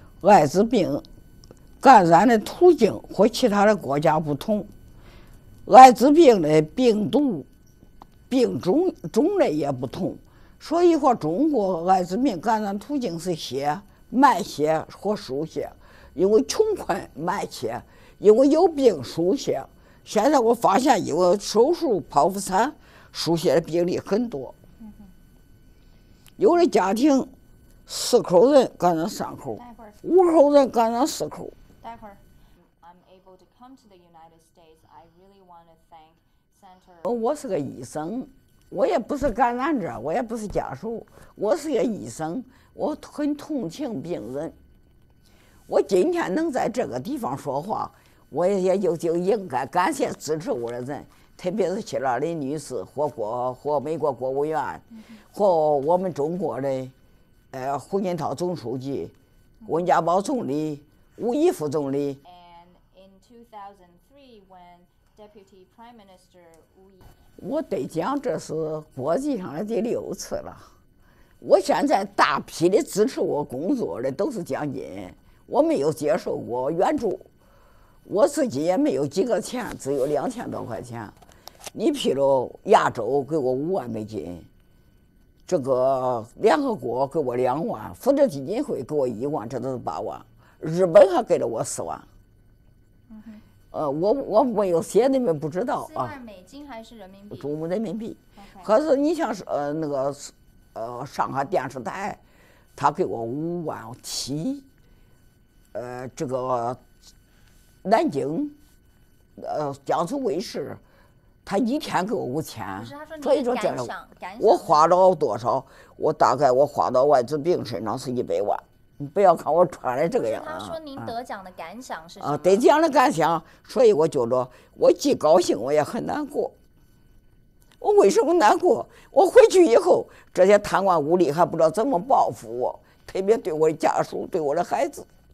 艾滋病感染的途径和其他的国家不同，艾滋病的病毒病种种类也不同。所以说中国艾滋病感染途径是血、脉血和输血，因为穷困脉血，因为有病输血。现在我发现，因为手术剖腹产输血的病例很多，有的家庭四口人感染三口，五口人感染四口。待会儿，I'm able to come to the United States. I really want to thank Center. 我是个医生，我也不是感染者，我也不是家属，我是个医生，我很同情病人。我今天能在这个地方说话，我也也就就应该感谢支持我的人，特别是希拉里女士和国和美国国务院，和我们中国的，呃，胡锦涛总书记，温家宝总理，吴仪副总理。And in 2003, when Deputy Prime Minister Wu Yi 我得奖，这是国际上的第六次了。我现在大批的支持我工作的都是奖金，我没有接受过援助，我自己也没有几个钱，只有两千多块钱。你譬如亚洲给我五万美金，这个联合国给我两万，福德基金会给我一万，这都是八万。日本还给了我四万。呃，我我没有写，你们不知道四啊。万美金还是人民币中国人民币。可是你像是呃那个呃上海电视台，他给我五万七，呃这个南京，呃江苏卫视，他一天给我五千所以说这样我花了多少？我大概我花到艾滋病身上是一百万。你不要看我穿的这个样啊他说您啊得奖的感想是什啊，么？得奖的感想，所以我觉着我既高兴，我也很难过。我为什么难过？我回去以后，这些贪官污吏还不知道怎么报复我，特别对我的家属，对我的孩子